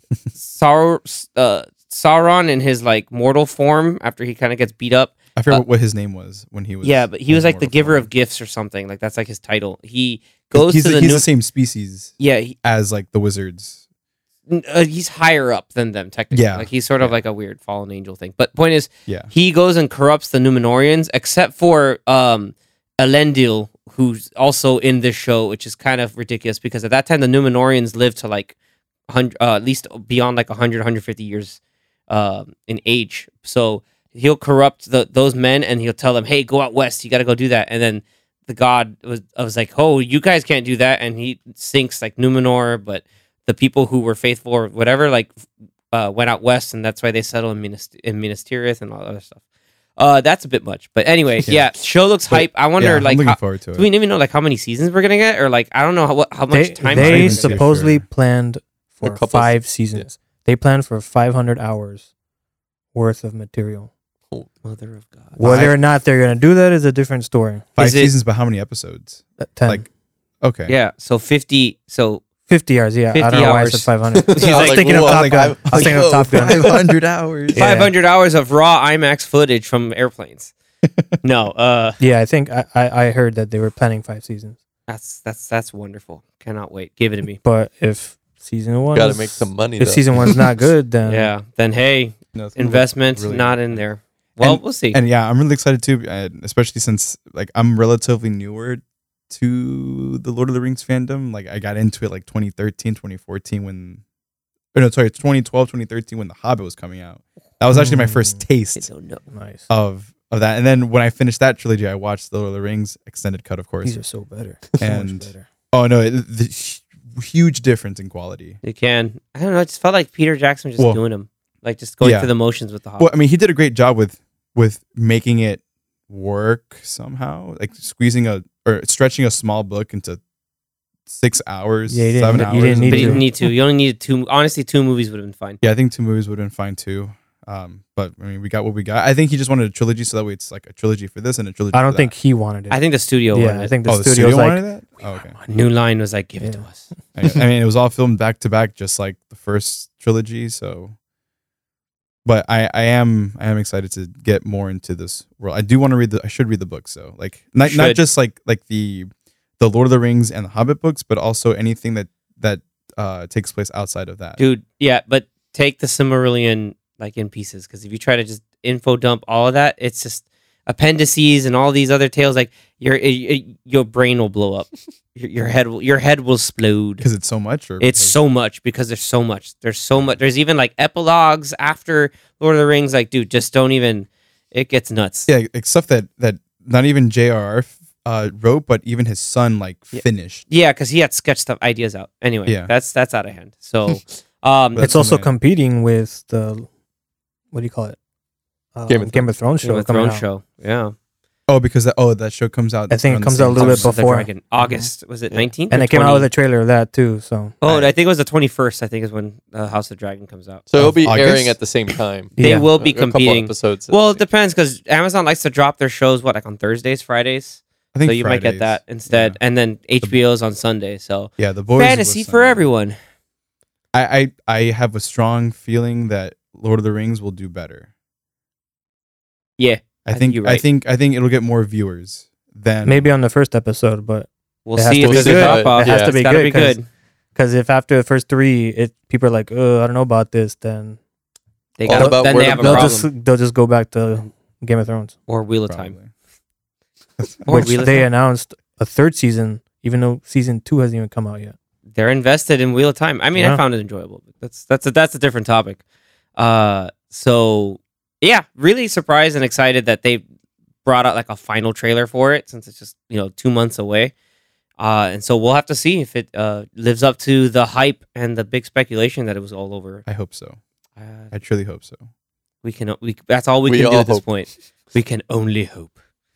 Saur- uh, Sauron in his like mortal form after he kind of gets beat up. I forget what his name was when he was. uh, yeah, but he in was like the Mortal giver Kombat. of gifts or something. Like that's like his title. He goes he's, to the he's new. the same species yeah, he, as like the wizards. n- uh, he's higher up than them technically. Yeah, like he's sort of like a weird fallen angel thing. But point is, Yeah. he goes and corrupts the Numenorians, except for um, Elendil, who's also in this show, which is kind of ridiculous because at that time the Numenorians lived to like 100, uh, at least beyond like 100, 150 years um in age. So he'll corrupt the, those men and he'll tell them, hey, go out west. You got to go do that. And then the god was, I was like, oh, you guys can't do that. And he sinks like Numenor, but the people who were faithful or whatever, like uh, went out west, and that's why they settled in Minas in Minas Tirith and all that other stuff. Uh, that's a bit much, but anyway, Yeah. yeah. show looks But, hype. I yeah, wonder, I'm like, looking how, forward to it. do we even know like how many seasons we're gonna get, or like I don't know how what, how much they, time. not they frame- even sure. supposedly planned for couple five se- seasons. They planned for 500 hours worth of material. Mother of God. Whether Five- or not they're going to do that is a different story. Five is it- seasons, but how many episodes? Uh, 10, Like, okay, Yeah, so fifty. So 50 hours. Yeah, I 50 don't know why I hours. said 500. He's I was like, thinking of whoa, Top like, Gun. I'm- I was thinking of Yo, Top Gun. 500 hours. Yeah. five hundred hours of raw IMAX footage from airplanes. no, uh, Yeah, I think I, I, I heard that they were planning five seasons. that's that's that's wonderful. Cannot wait. Give it to me. But if season one, Got is- to make some money. If though. season one's not good, then Yeah. Then hey, No, it's gonna be- investments Uh, really- not in there. Well, we'll see. And yeah, I'm really excited too, uh, especially since like I'm relatively newer to the Lord of the Rings fandom. Like I got into it like 2013, 2014 when or no, sorry, 2012, 2013 when The Hobbit was coming out. That was actually my first Mm. I taste don't know. nice. of of that. And then when I finished that trilogy, I watched The Lord of the Rings extended cut, of course. These are so better. so And- much better. Oh no, it, the hu- huge difference in quality. It can. I don't know. It just felt like Peter Jackson was just Well, doing him, like just going yeah. through the motions with the Hobbit. Well, I mean, he did a great job with with making it work somehow, like squeezing a or stretching a small book into six hours, Yeah, you didn't- seven you hours. didn't need but you to. didn't need to. You only needed two. Honestly, two movies would have been fine. Yeah, I think two movies would have been fine too. Um, but I mean, we got what we got. I think he just wanted a trilogy, so that way it's like a trilogy for this and a trilogy. I don't for think That. he wanted it. I think the studio. yeah, wanted I it. think the oh, the studio's studio like, wanted that. Oh, okay. New Line was like, "Give it to Yeah. us." I, I mean, it was all filmed back to back, just like the first trilogy. So, but I, I am, I am excited to get more into this world. I do want to read the, I should read the books. So, like, not not Should. just like like the, the Lord of the Rings and the Hobbit books, but also anything that that uh takes place outside of that. Dude, yeah, but take the Cimmerillion like in pieces because if you try to just info dump all of that, it's just appendices and all these other tales. Like your it- it- your brain will blow up, your, your head will your head will explode. because it's so much. Or It's because- so much because there's so much. There's so much. There's even like epilogues after Lord of the Rings. Like, dude, just don't even. It gets nuts. yeah, like stuff that that not even J.R.R. Uh, wrote, but even his son like Yeah. finished. Yeah, because he had sketch stuff ideas out. Anyway, Yeah. that's that's out of hand. So, um, But- it's also Tonight. competing with the what do you call it? Uh, Game of Thrones show. Game of coming Thrones out. show. Yeah, Oh, because that oh that show comes out. I think it around the comes out a same little bit time. House of the before. Mm-hmm. Dragon. August was it Yeah. nineteenth? and it came out with a trailer of that too. So Oh, I think it was the twenty first. I think is when uh, House of Dragon comes out. So it'll of be airing August? at the same time. They Yeah. will be A couple competing. episodes. at Well, it the same- depends because Amazon likes to drop their shows what like on Thursdays, Fridays. I So think you might get Fridays. that instead, Yeah. and then HBO's on Sunday. So Yeah, the boys. was fantasy for Sunday. everyone. I, I I have a strong feeling that Lord of the Rings will do better. Yeah, I I think think you're I right. think I think it'll get more viewers than maybe on the first episode, but We'll It has see to if be there's a good. drop off. It has to be gotta good, be 'cause- good. because if after the first three, it people are like, oh, I don't know about this, then They All got, about then word they of have a they'll problem just they'll just go back to Game of Thrones, or Wheel of Time. probably. Or which Wheel of they Time. announced a third season, even though season two hasn't even come out yet. they're invested in Wheel of Time. I mean, I Yeah. found it enjoyable. But that's that's a, that's a different topic. Uh, so yeah, really surprised and excited that they brought out like a final trailer for it since it's just you know two months away. Uh, and so we'll have to see if it uh, lives up to the hype and the big speculation that it was all over. I hope so. Uh, I truly hope so. we can we that's all we, We can do all at this hope. point. We can only hope.